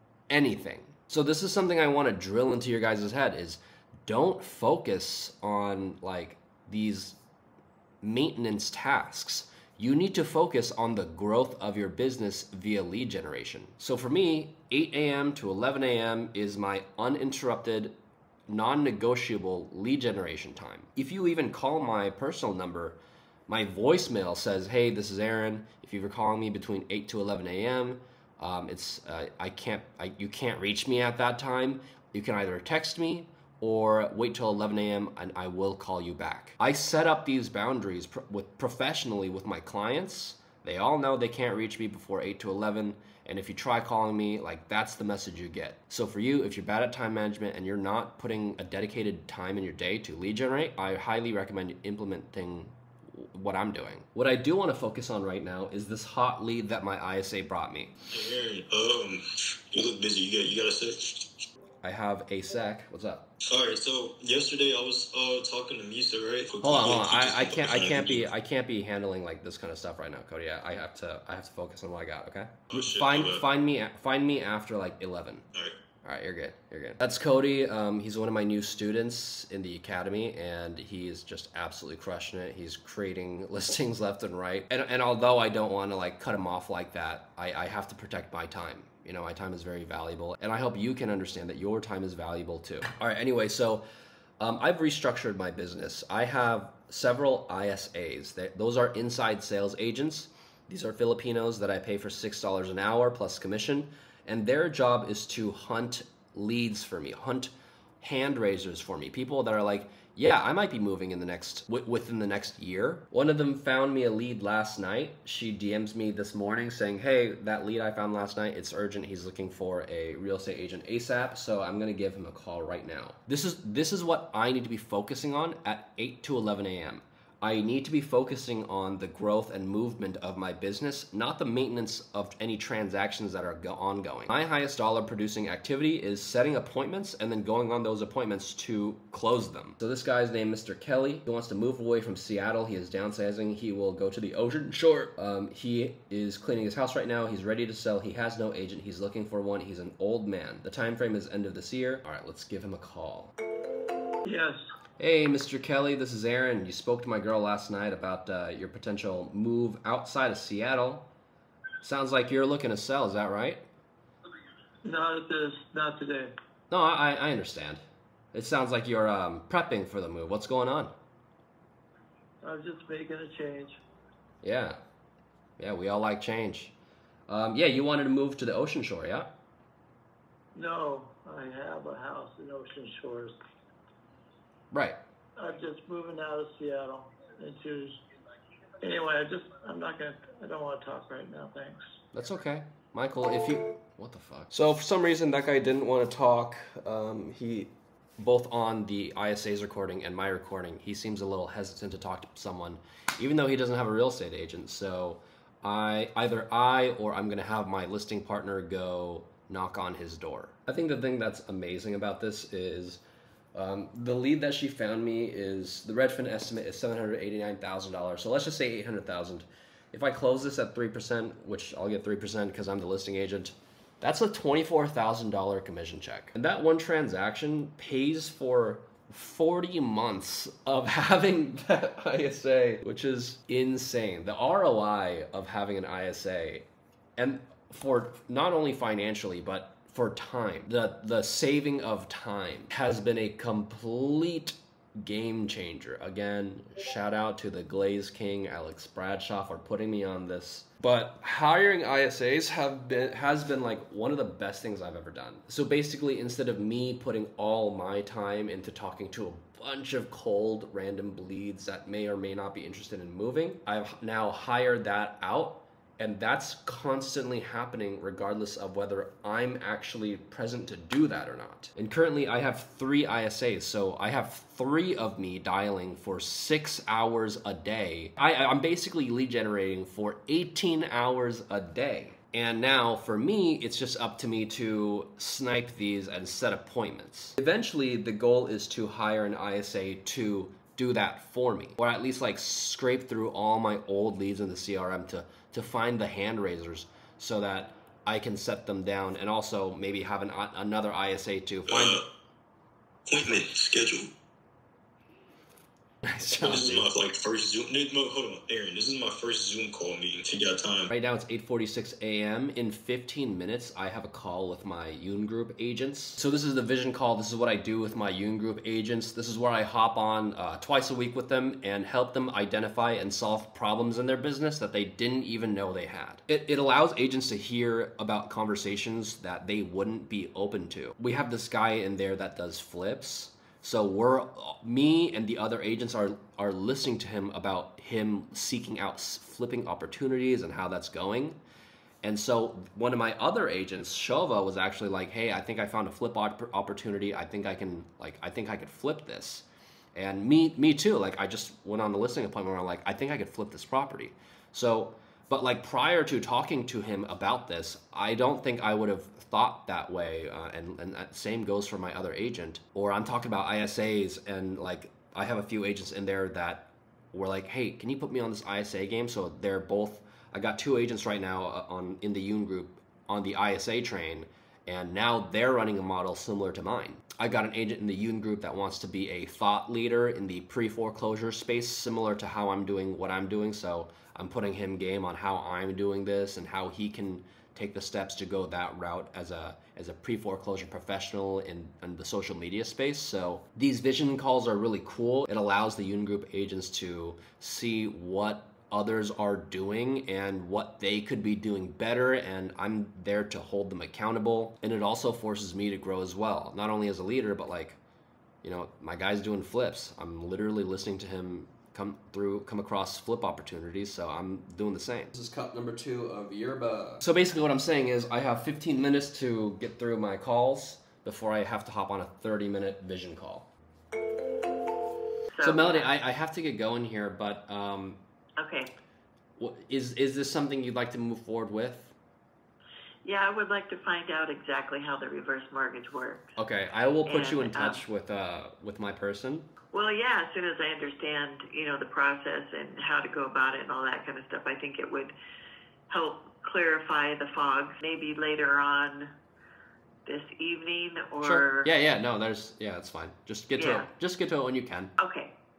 anything. So this is something I want to drill into your guys' head is don't focus on like these maintenance tasks. You need to focus on the growth of your business via lead generation. So for me, 8 a.m. to 11 a.m. is my uninterrupted, non negotiable lead generation time. If you even call my personal number, my voicemail says, "Hey, this is Aaron. If you're calling me between 8 to 11 a.m., um, it's uh, I can't I, you can't reach me at that time. You can either text me or wait till 11 a.m. and I will call you back. I set up these boundaries pro- with professionally with my clients. They all know they can't reach me before 8 to 11. And if you try calling me, like that's the message you get. So for you, if you're bad at time management and you're not putting a dedicated time in your day to lead generate, I highly recommend implementing what I'm doing. What I do want to focus on right now is this hot lead that my ISA brought me. Hey, um, you look busy. You got you got a sec? I have a sec. What's up? All right. So yesterday I was uh, talking to Misa, right? Hold on, hold on. I, I can't I can't be I can't be handling like this kind of stuff right now, Cody. I, I have to I have to focus on what I got. Okay. Oh, shit, find find me find me after like eleven. All right. All right, you're good. You're good. That's Cody. Um, he's one of my new students in the academy, and he is just absolutely crushing it. He's creating listings left and right. And, and although I don't want to like cut him off like that, I, I have to protect my time. You know, my time is very valuable, and I hope you can understand that your time is valuable too. All right. Anyway, so um, I've restructured my business. I have several ISAs. That those are inside sales agents. These are Filipinos that I pay for six dollars an hour plus commission, and their job is to hunt leads for me, hunt hand raisers for me, people that are like, yeah, I might be moving in the next within the next year. One of them found me a lead last night. She DMs me this morning saying, "Hey, that lead I found last night, it's urgent. He's looking for a real estate agent ASAP, so I'm going to give him a call right now." This is this is what I need to be focusing on at 8 to 11 a.m. I need to be focusing on the growth and movement of my business, not the maintenance of any transactions that are go- ongoing. My highest dollar producing activity is setting appointments and then going on those appointments to close them. So this guy's named Mr. Kelly. He wants to move away from Seattle. He is downsizing. He will go to the ocean shore. Um, he is cleaning his house right now. He's ready to sell. He has no agent. He's looking for one. He's an old man. The time frame is end of this year. All right, let's give him a call. Yes. Hey, Mr. Kelly, this is Aaron. You spoke to my girl last night about uh, your potential move outside of Seattle. Sounds like you're looking to sell, is that right? Not at this, not today. No, I, I understand. It sounds like you're um, prepping for the move. What's going on? I'm just making a change. Yeah. Yeah, we all like change. Um, yeah, you wanted to move to the ocean shore, yeah? No, I have a house in Ocean Shores. Right. I'm just moving out of Seattle into. Anyway, I just, I'm not gonna, I don't want to talk right now. Thanks. That's okay. Michael, if you. What the fuck? So, for some reason, that guy didn't want to talk. Um, he. Both on the ISA's recording and my recording, he seems a little hesitant to talk to someone, even though he doesn't have a real estate agent. So, I either I or I'm gonna have my listing partner go knock on his door. I think the thing that's amazing about this is um, the lead that she found me is the Redfin estimate is seven hundred eighty nine thousand dollars. So let's just say eight hundred thousand. If I close this at three percent, which I'll get three percent because I'm the listing agent, that's a twenty four thousand dollar commission check, and that one transaction pays for. 40 months of having that ISA, which is insane. The ROI of having an ISA and for not only financially but for time. The the saving of time has been a complete game changer. Again shout out to the glaze king alex bradshaw for putting me on this. But hiring isas have been has been like one of the best things i've ever done. So basically instead of me putting all my time into talking to a bunch of cold random bleeds that may or may not be interested in moving i've now hired that out and that's constantly happening regardless of whether I'm actually present to do that or not. And currently, I have three ISAs, so I have three of me dialing for six hours a day. I, I'm basically lead generating for 18 hours a day. And now for me, it's just up to me to snipe these and set appointments. Eventually, the goal is to hire an ISA to do that for me, or at least like scrape through all my old leads in the CRM to to find the hand raisers so that I can set them down, and also maybe have an, another ISA to find. Uh, appointment schedule. Nice Well, job, this is my like first Zoom. No, no, hold on, Aaron. This is my first Zoom call meeting. So you got time. Right now it's 8:46 a.m. In 15 minutes, I have a call with my Yoon Group agents. So this is the vision call. This is what I do with my Yoon Group agents. This is where I hop on uh, twice a week with them and help them identify and solve problems in their business that they didn't even know they had. It, it allows agents to hear about conversations that they wouldn't be open to. We have this guy in there that does flips. So we're me and the other agents are are listening to him about him seeking out flipping opportunities and how that's going. And so one of my other agents, Shova, was actually like, "Hey, I think I found a flip op- opportunity. I think I can like I think I could flip this." And me me too. Like I just went on the listing appointment where I'm like, "I think I could flip this property." So But like prior to talking to him about this, I don't think I would have thought that way. Uh, and and same goes for my other agent. Or I'm talking about ISAs, and like I have a few agents in there that were like, "Hey, can you put me on this ISA game?" So they're both. I got two agents right now uh, on in the Yoon group on the ISA train, and now they're running a model similar to mine. I got an agent in the Yoon group that wants to be a thought leader in the pre-foreclosure space, similar to how I'm doing what I'm doing. So I'm putting him game on how I'm doing this and how he can take the steps to go that route as a as a pre-foreclosure professional in, in the social media space. So these vision calls are really cool. It allows the Yoon Group agents to see what others are doing and what they could be doing better and I'm there to hold them accountable and it also forces me to grow as well not only as a leader but like you know my guy's doing flips I'm literally listening to him come through come across flip opportunities so I'm doing the same this is cup number two of yerba so basically what I'm saying is I have 15 minutes to get through my calls before I have to hop on a 30 minute vision call so Melody I, I have to get going here but um, Okay. is is this something you'd like to move forward with? Yeah, I would like to find out exactly how the reverse mortgage works. Okay, I will put And, you in um, touch with uh with my person. Well, yeah, as soon as I understand, you know, the process and how to go about it and all that kind of stuff, I think it would help clarify the fog. Maybe later on this evening or Sure. Yeah, yeah. No, there's yeah, that's fine. Just get to it. Just get to it when you can. Okay,